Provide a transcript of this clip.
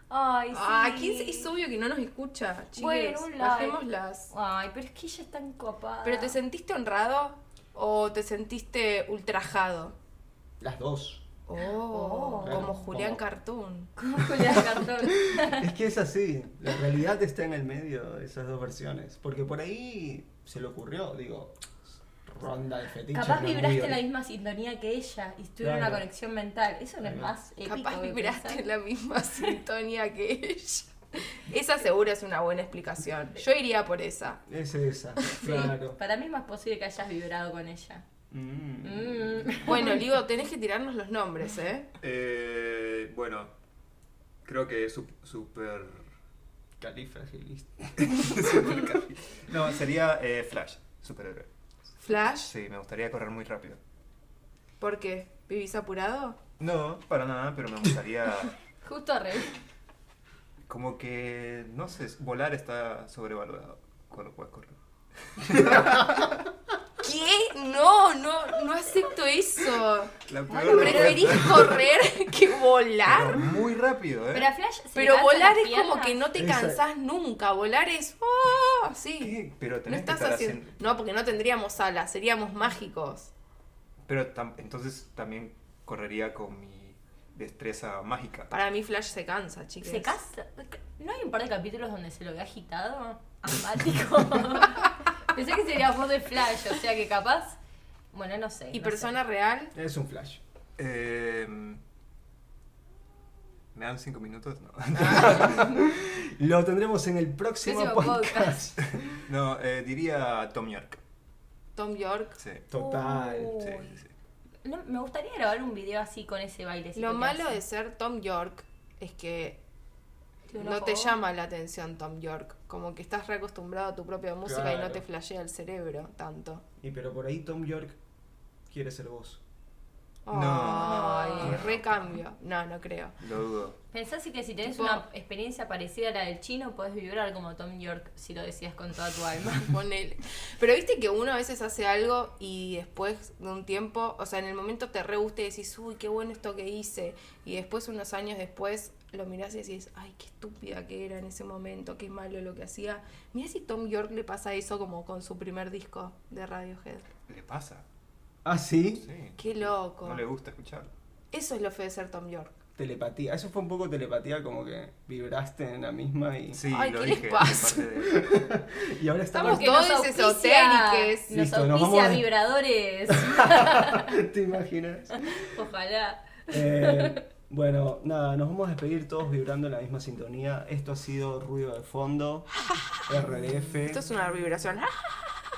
Ay, sí. Ah, ¿quién se- es obvio que no nos escucha? Chicos, Bueno, un like. bajémoslas. Ay, pero es que ella es tan copada. ¿Pero te sentiste honrado o te sentiste ultrajado? las dos. Oh, Oh. como Julián Como- Cartoon. Como Julián Cartón. Es que es así, la realidad está en el medio de esas dos versiones, porque por ahí se le ocurrió, digo, ronda de fetiches. Capaz no vibraste digo- en la misma sintonía que ella y tuvieron Claro. una conexión mental. Eso no es Claro. más épico. Capaz que vibraste pensar. en la misma sintonía que ella. Esa seguro es una buena explicación. Yo iría por esa. Es esa, claro. Para mí es más posible que hayas vibrado con ella. Mm. Mm. Bueno, Ligo, tenés que tirarnos los nombres, ¿eh? Eh, bueno, creo que es sup- super... Califragilista. no, sería eh, Flash, superhéroe. Flash, Sí, me gustaría correr muy rápido. ¿por qué? ¿Vivís apurado? No, para nada, pero me gustaría... Justo al revés. Como que, no sé, volar está sobrevalorado. Cuando puedes correr. ¿Qué? No, no, no acepto eso. La peor Bueno, pero respuesta. ¿Preferís correr que Pero volar? muy rápido, ¿eh? Pero a Flash se le Pero cansan volar las es como piernas. que no te Esa- cansás nunca. Volar es. ¡Oh! Sí. ¿Qué? Pero No tenés que estás estar haciendo. haciendo- No, porque no tendríamos alas, seríamos mágicos. Pero tam- entonces también correría con mi destreza mágica. Para mí, Flash se cansa, chicos. Se casa. ¿No hay un par de capítulos donde se lo ve agitado? Amático. Pensé que sería voz de Flash, o sea que capaz. Bueno, no sé. ¿Y no persona real? Es un flash. Eh, ¿Me dan cinco minutos? No. Lo tendremos en el próximo, Próximo podcast. podcast. no, eh, diría Tom York. Tom York. Sí, Total. Uh. sí, Uy. sí, sí. sé. No, me gustaría grabar un video así con ese baile. Lo malo de ser Tom York es que no te llama la atención Tom York. Como que estás reacostumbrado a tu propia música y no Claro. te flashea el cerebro tanto. Y pero por ahí Tom York quiere ser vos. No, no, Ay, no. recambio. No, no creo. Lo dudo. Pensás que si tenés Tipo- una experiencia parecida a la del chino, podés vibrar como Tom York si lo decías con toda tu alma. Ponele. Pero viste que uno a veces hace algo y después de un tiempo, o sea, en el momento te re gusta y decís, uy, qué bueno esto que hice. Y después, unos años después, lo mirás y decís, ay, qué estúpida que era en ese momento, qué malo lo que hacía. Mirá si Tom York le pasa eso como con su primer disco de Radiohead. Le pasa. Ah, sí. Sí. Qué loco. No le gusta escucharlo. Eso es lo feo de ser Tom York. Telepatía. Eso fue un poco telepatía, como que vibraste en la misma y, Sí, Ay, lo ¿qué les dije. de pasa? parte de- y ahora está Estamos Martín. Que nos Todos auspicia- esotéricos. Nos Listo, nos auspicia vamos de- vibradores. ¿Te imaginas? Ojalá. Eh, bueno, nada, nos vamos a despedir todos vibrando en la misma sintonía. Esto ha sido Ruido de Fondo, RDF. Esto es una vibración.